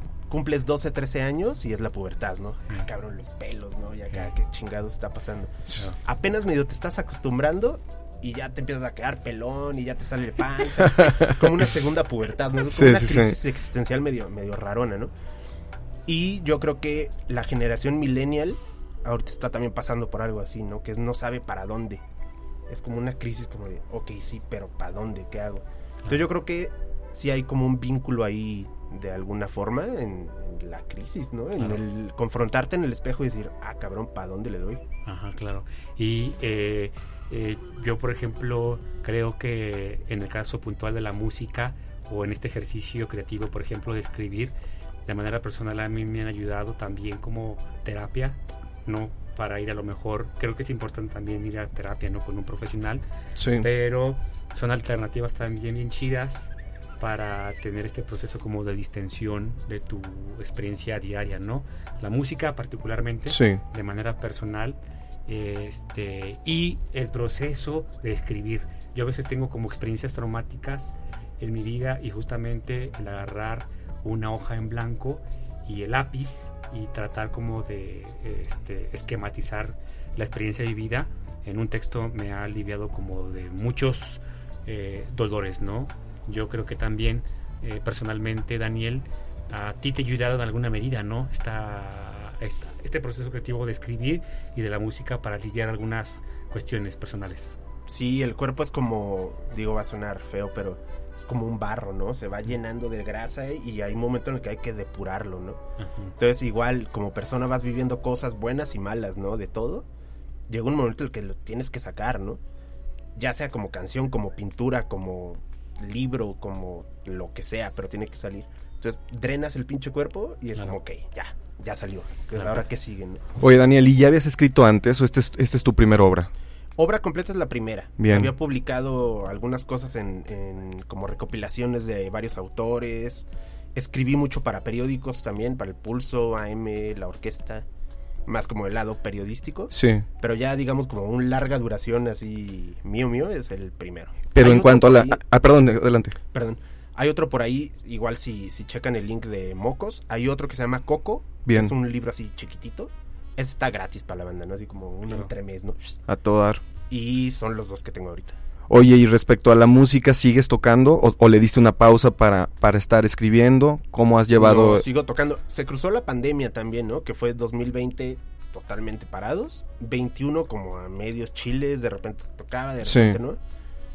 cumples 12, 13 años y es la pubertad, ¿no? Ah, cabrón, los pelos, ¿no? Y acá, qué chingados está pasando. Apenas medio te estás acostumbrando y ya te empiezas a quedar pelón y ya te sale panza. es como una segunda pubertad, ¿no? Es Sí, como una sí, sí. crisis existencial medio, medio rarona, ¿no? Y yo creo que la generación millennial ahorita está también pasando por algo así, ¿no? Que es no sabe para dónde. Es como una crisis como de, ok, sí, pero ¿para dónde? ¿Qué hago? Entonces yo creo que sí hay como un vínculo ahí de alguna forma en, en la crisis, ¿no? En Claro. el confrontarte en el espejo y decir, ah, cabrón, ¿para dónde le doy? Ajá, claro. Y eh, eh, yo, por ejemplo, creo que en el caso puntual de la música o en este ejercicio creativo, por ejemplo, de escribir, de manera personal a mí me han ayudado también como terapia, ¿no? Para ir a lo mejor, creo que es importante también ir a terapia, ¿no? Con un profesional, Sí. pero son alternativas también bien chidas para tener este proceso como de distensión de tu experiencia diaria, ¿no? La música particularmente, Sí. de manera personal, este, y el proceso de escribir. Yo a veces tengo como experiencias traumáticas en mi vida y justamente el agarrar una hoja en blanco y el lápiz y tratar como de este, esquematizar la experiencia vivida en un texto me ha aliviado como de muchos eh, dolores, ¿no? Yo creo que también eh, personalmente, Daniel, a ti te ha ayudado en alguna medida, ¿no? Esta, esta- este proceso creativo de escribir y de la música para aliviar algunas cuestiones personales. Sí, el cuerpo es como, digo, va a sonar feo, pero es como un barro, ¿no? Se va llenando de grasa y hay un momento en el que hay que depurarlo, ¿no? Entonces igual como persona vas viviendo cosas buenas y malas, ¿no? De todo. Llega un momento en el que lo tienes que sacar, ¿no? Ya sea como canción, como pintura, como libro, como lo que sea, pero tiene que salir. Entonces drenas el pinche cuerpo y es como, ok, ya, ya salió. Ahora qué sigue, ¿no? Oye, Daniel, ¿y ya habías escrito antes o esta es, este es tu primera obra? Obra completa es la primera. Bien. Había publicado algunas cosas en, en como recopilaciones de varios autores. Escribí mucho para periódicos también, para el Pulso, AM, La Orquesta. Más como el lado periodístico. Sí. Pero ya digamos como un larga duración así mío mío es el primero. Pero en cuanto a la... ahí- Ah, perdón, adelante. Perdón. Hay otro por ahí, igual si, si checan el link de Mocos, hay otro que se llama Coco. Bien. Es un libro así chiquitito. Ese está gratis para la banda, ¿no? Así como un entremés, ¿no? A todo dar. Y son los dos que tengo ahorita. Oye, y respecto a la música, ¿sigues tocando o, o le diste una pausa para, para estar escribiendo? ¿Cómo has llevado...? No, sigo tocando. Se cruzó la pandemia también, ¿no? Que fue 2020 totalmente parados. 21 como a medios chiles, de repente tocaba, de Sí. repente, ¿no?